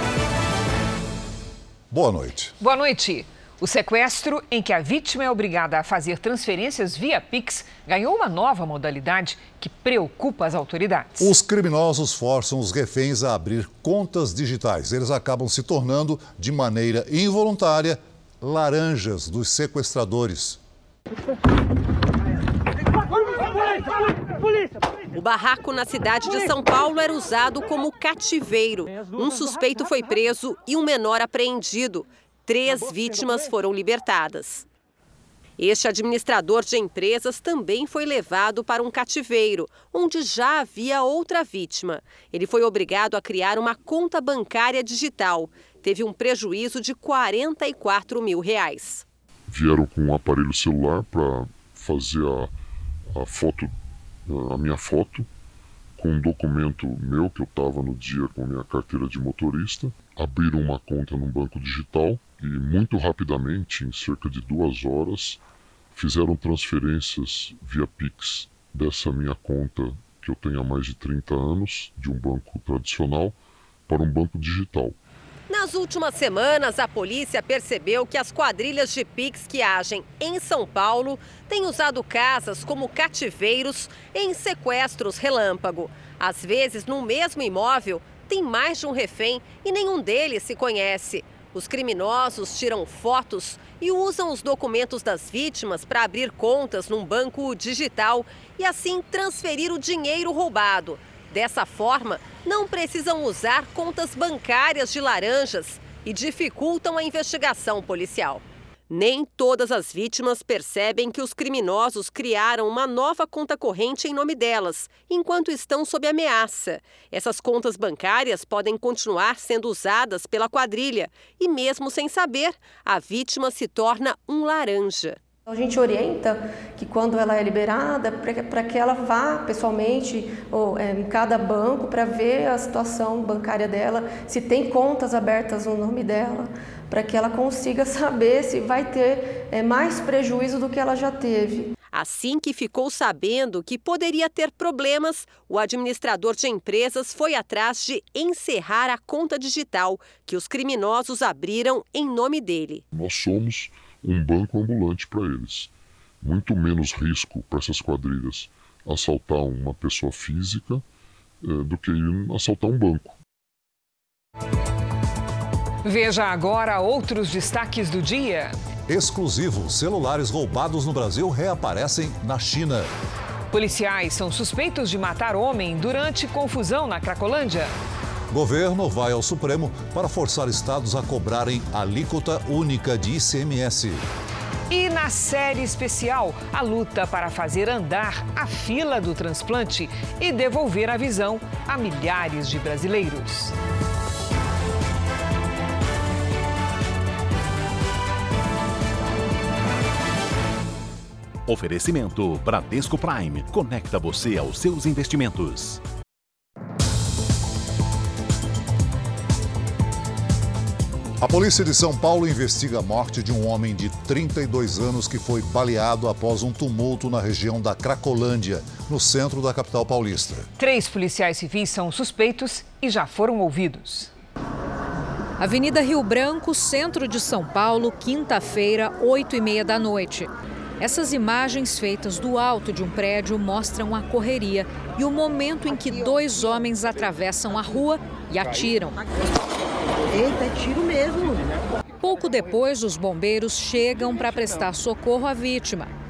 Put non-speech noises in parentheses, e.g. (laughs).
Boa noite. Boa noite. O sequestro, em que a vítima é obrigada a fazer transferências via Pix, ganhou uma nova modalidade que preocupa as autoridades. Os criminosos forçam os reféns a abrir contas digitais. Eles acabam se tornando, de maneira involuntária, laranjas dos sequestradores. O barraco na cidade de São Paulo era usado como cativeiro. Um suspeito foi preso e um menor apreendido. Três vítimas foram libertadas. Este administrador de empresas também foi levado para um cativeiro, onde já havia outra vítima. Ele foi obrigado a criar uma conta bancária digital. Teve um prejuízo de 44 mil reais. Vieram com um aparelho celular para fazer a, a foto, a minha foto, com um documento meu que eu estava no dia com minha carteira de motorista. Abriram uma conta num banco digital e muito rapidamente, em cerca de duas horas, fizeram transferências via Pix dessa minha conta que eu tenho há mais de 30 anos, de um banco tradicional, para um banco digital. Nas últimas semanas, a polícia percebeu que as quadrilhas de Pix que agem em São Paulo têm usado casas como cativeiros em sequestros relâmpago. Às vezes, no mesmo imóvel, tem mais de um refém e nenhum deles se conhece. Os criminosos tiram fotos e usam os documentos das vítimas para abrir contas num banco digital e assim transferir o dinheiro roubado. Dessa forma, não precisam usar contas bancárias de laranjas e dificultam a investigação policial. Nem todas as vítimas percebem que os criminosos criaram uma nova conta corrente em nome delas, enquanto estão sob ameaça. Essas contas bancárias podem continuar sendo usadas pela quadrilha e, mesmo sem saber, a vítima se torna um laranja. A gente orienta que quando ela é liberada, para que ela vá pessoalmente ou, é, em cada banco para ver a situação bancária dela, se tem contas abertas no nome dela, para que ela consiga (laughs) saber se vai ter é, mais prejuízo do que ela já teve. Assim que ficou sabendo que poderia ter problemas, o administrador de empresas foi atrás de encerrar a conta digital que os criminosos abriram em nome dele. Nós somos um banco ambulante para eles. Muito menos risco para essas quadrilhas assaltar uma pessoa física é, do que assaltar um banco. Veja agora outros destaques do dia. Exclusivo: celulares roubados no Brasil reaparecem na China. Policiais são suspeitos de matar homem durante confusão na Cracolândia. Governo vai ao Supremo para forçar estados a cobrarem alíquota única de ICMS. E na série especial, a luta para fazer andar a fila do transplante e devolver a visão a milhares de brasileiros. Oferecimento Bradesco Prime. Conecta você aos seus investimentos. A polícia de São Paulo investiga a morte de um homem de 32 anos que foi baleado após um tumulto na região da Cracolândia, no centro da capital paulista. Três policiais civis são suspeitos e já foram ouvidos. Avenida Rio Branco, centro de São Paulo, quinta-feira, 8 e meia da noite. Essas imagens feitas do alto de um prédio mostram a correria e o momento em que dois homens atravessam a rua e atiram. Eita, é tiro mesmo. Pouco depois, os bombeiros chegam para prestar socorro à vítima.